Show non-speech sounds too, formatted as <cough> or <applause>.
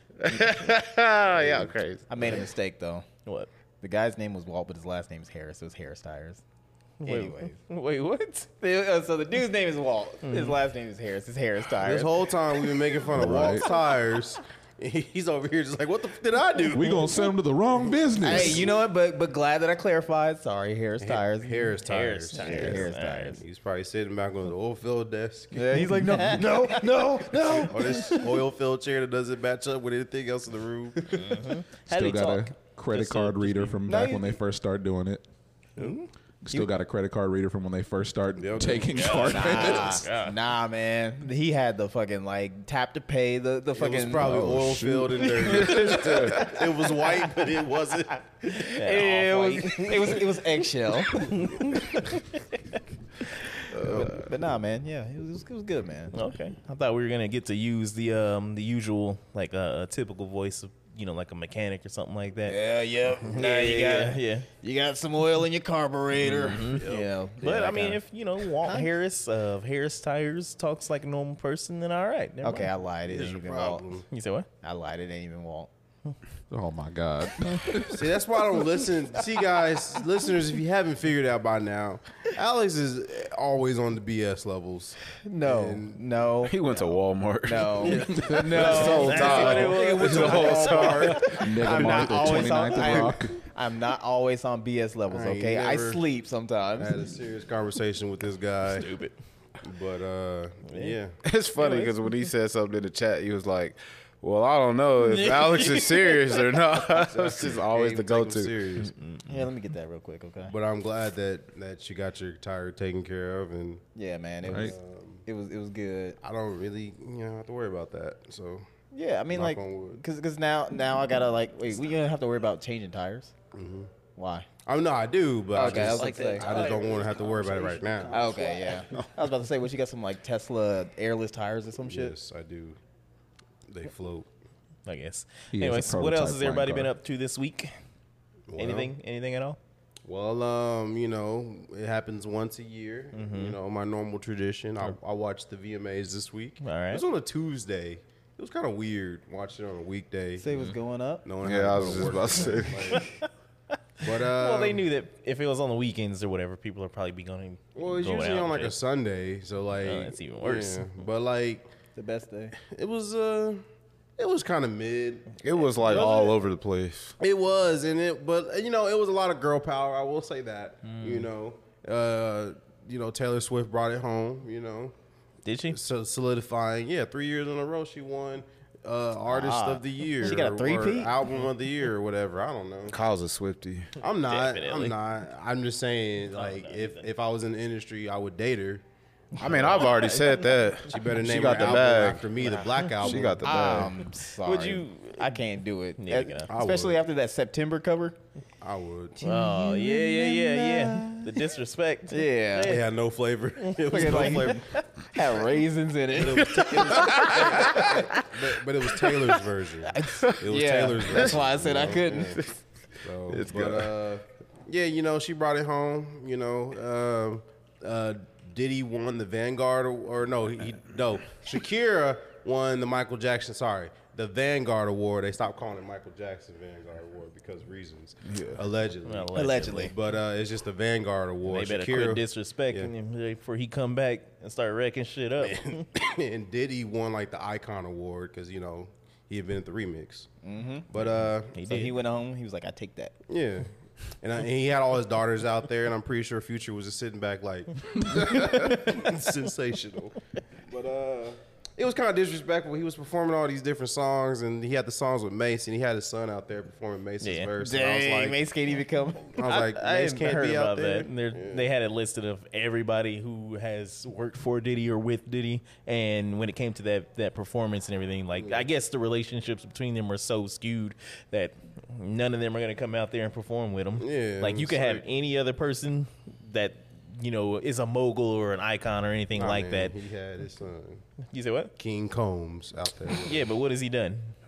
Ah, yeah, crazy. I made a mistake though. What? The guy's name was Walt, but his last name's Harris. So it's Harris Tires. Anyways, Wait, what? The- uh, so the dude's name is Walt. His last name is Harris. It's Harris This Tires. whole time we've been making fun <laughs> of Walt's tires. <laughs> and He's over here just like, what the f- did I do? We gonna send them to the wrong business. Hey, you know what? But but glad that I clarified. Sorry, Harris Tires. Harris Harris tires. tires. Harris Harris. He's probably sitting back on the oil filled desk. <laughs> Yeah, he's like, no, no, no, no. Or this oil filled chair that doesn't match up with anything else in <laughs> the room. How do Still you got talk? a credit Just so- card reader from No, back you- when they first started doing it. Still got a credit card reader from when they first started Yeah, okay. taking <laughs> card Nah, payments. nah, man. He had the fucking like tap to pay the the It fucking. Oh, was probably Oh, oil filled and <laughs> dirty. <laughs> it was white, but it wasn't. it, was, it was it was <laughs> eggshell. but, but nah, man. Yeah, it was it was good, man. Okay. I thought we were gonna get to use the um the usual like uh, a typical voice of you know like a mechanic or something like that. Yeah, yeah. Now Yeah, you yeah, got yeah. you got some oil in your carburetor. Yeah, uh, But yeah, I mean, kinda- if you know Walt Harris of Harris Tires talks like a normal person, then all right. never okay, I mind. lied. It ain't even Walt. problem. You say what? I lied. It ain't even Walt. Oh my God. See, that's why I don't listen. See, guys, listeners, if you haven't figured out by now, Alex is always on the <laughs> BS levels. No, no, He went to Walmart. no, That's <laughs> the no. whole That's what it time. That's <laughs> was. the whole time. Nigga I'm <laughs> not marked the always on. 29th of I, <laughs> Rock. I'm not always on BS levels. I ain't Okay, I never- sleep sometimes. I had a serious conversation with this guy. Stupid. But uh, yeah. <laughs> It's funny because when he said something in the chat, he was like, "Well, I don't know if Alex is serious or not." <laughs> it's just always the Take him go-to. serious. Yeah, let me get that real quick. Okay. But I'm glad that that you got your tire taken care of, and Yeah, man. It was. Right. It was. It was good. I don't really, you know, have to worry about that. So Yeah, I mean, Knock like, on wood. cause, cause now, now I gotta like, wait, we gonna have to worry about changing tires. Mm-hmm. Why? I know I do, but Okay, I I just, was like, Oh, I just don't want to have to worry about it right now. okay, <laughs> yeah. I was about to say, what you got some like Tesla airless tires or some shit? Yes, I do. They float. I guess. He is a Anyways, what else prototype has flying everybody been car. up to this week? Well, Anything? Anything at all? Well, um, you know, it happens once a year. Mm-hmm. You know, my normal tradition. I, I watched the VMAs this week. All right. It was on a Tuesday. It was kind of weird watching it on a weekday. Say what's going up. No one had to Yeah, I go was to just work. about to say. <laughs> But uh, Well, they knew that if it was on the weekends or whatever, people are probably going to. Well, it's go usually out on and like a shit. Sunday, so like that's even worse. but like The best day. it was uh, it was kind of mid. It was like Was all it? over the place. It was, and it, but uh, you know, it was a lot of girl power. I will say that. Mm. You know, uh, you know, Taylor Swift brought it home. You know, Did she? so solidifying. Yeah, three years in a row, she won uh, Artist of the Year. She got a or- or three-peat? album of the year or whatever. I don't know. Kyle's a Swifty. I'm not. Definitely. I'm not. I'm just saying, like, if if I was in the industry, I would date her. I mean, I've already said that. She better name She got her the album bag. after Um, me, the Black Album. She got the bag. <laughs> I'm sorry. Would you? I can't do it. Neither can I. I Especially after that September cover. I would. Oh yeah, yeah, yeah, yeah. The disrespect. Yeah. It had no flavor. <laughs> It Look was at no like- flavor. Had raisins in <laughs> it. But, but it was <laughs> Taylor's version. It was yeah. Taylor's version. That's why I said I you know? couldn't. Yeah. So, It's but, uh, yeah, you know, she brought it home. You know, um, uh, Diddy won the Vanguard, or, or no, he no Shakira won the Michael Jackson. Sorry, the Vanguard Award. They stopped calling it Michael Jackson Vanguard Award because reasons, allegedly. Allegedly. Allegedly. But uh, it's just the Vanguard They Award. better Shakira quit disrespecting him before he come back and start wrecking shit up. and Diddy won like the Icon Award because you know he had been at the remix. Mm-hmm. But uh, So he went home. He was like, I take that. yeah. And, I, and he had all his daughters out there, and I'm pretty sure Future was just sitting back like <laughs> sensational. But uh, it was kind of disrespectful. He was performing all these different songs, and he had the songs with Mace, and he had his son out there performing Mace's Yeah. verse. and I was Dang, like, Mace can't even come. I was like, I Mace hadn't can't heard be out about there. that. And they're- They had it listed of everybody who has worked for Diddy or with Diddy, and when it came to that that performance and everything, like Mm. I guess the relationships between them are so skewed that none of them are going to come out there and perform with him. Yeah, like you it's could have like- any other person that you know is a mogul or an icon or anything Nah, like Oh, man, that. He had his son, You say what? King Combs, out there. Yeah, but what has he done?